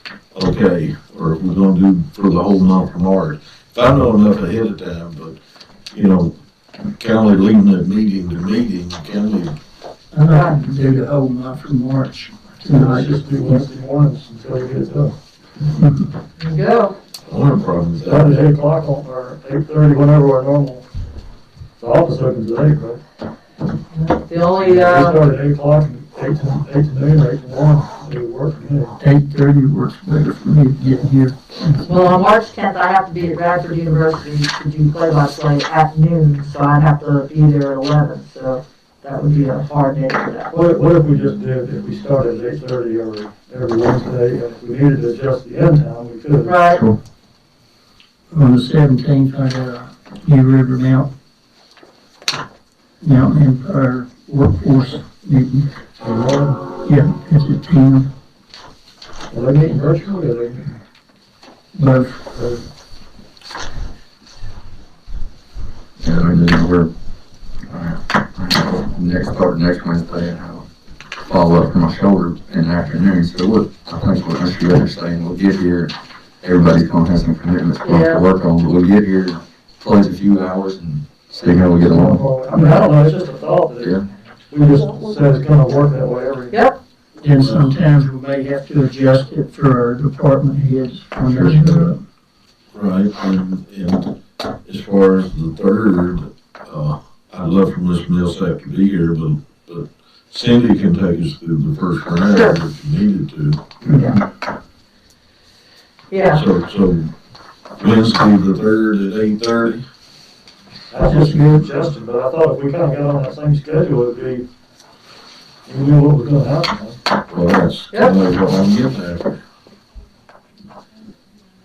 okay, or if we're gonna do for the whole month of March. If I know enough ahead of time, but, you know, county leading the meeting to meeting, county, I'm not gonna do the whole month for March. I just do Wednesday mornings until we get it done. There you go. one of the problems is Probably that. eight o'clock on, or eight thirty, whenever our normal, the office opens at eight, right? The only, We uh, start at eight o'clock, and eight to, eight to noon, or eight to one, do work, you know. Eight thirty works better for me to get here. well, on March tenth, I have to be at Bradford University to do play-by-play at noon, so I'd have to be there at eleven, so that would be a hard day for that. What, what if we just did, if we started at eight thirty every, every Wednesday, and if we needed to adjust the end time, we could. Right, On the seventeenth, I got a New River Mount, Mountain Empire Workforce meeting. In the morning, Yeah, it's at ten, are they meeting virtually, or they, both. or Yeah, I mean, we're, uh, next part, next Wednesday, and I'll follow up for my shoulder in the afternoon, so what, I think what Mr. Yoder's saying, we'll get here, everybody's gonna have some commitments we'll have Yeah. to work on, but we'll get here, close a few hours and see how we get along. I mean, I don't know, it's just a thought Yeah. that we just said it's gonna work that way every. yep, And sometimes we may have to adjust it for our department heads when they show up. Right, and, and as far as the third, uh, I'd love for Ms. Millsap to be here, but, but Cindy can take us through the first round if she needed to. yeah. So, so Wednesday, the third at eight thirty? I just suggested, but I thought if we kinda got on that same schedule, it'd be, we knew what was gonna happen. Well, that's kind of what I'm getting at.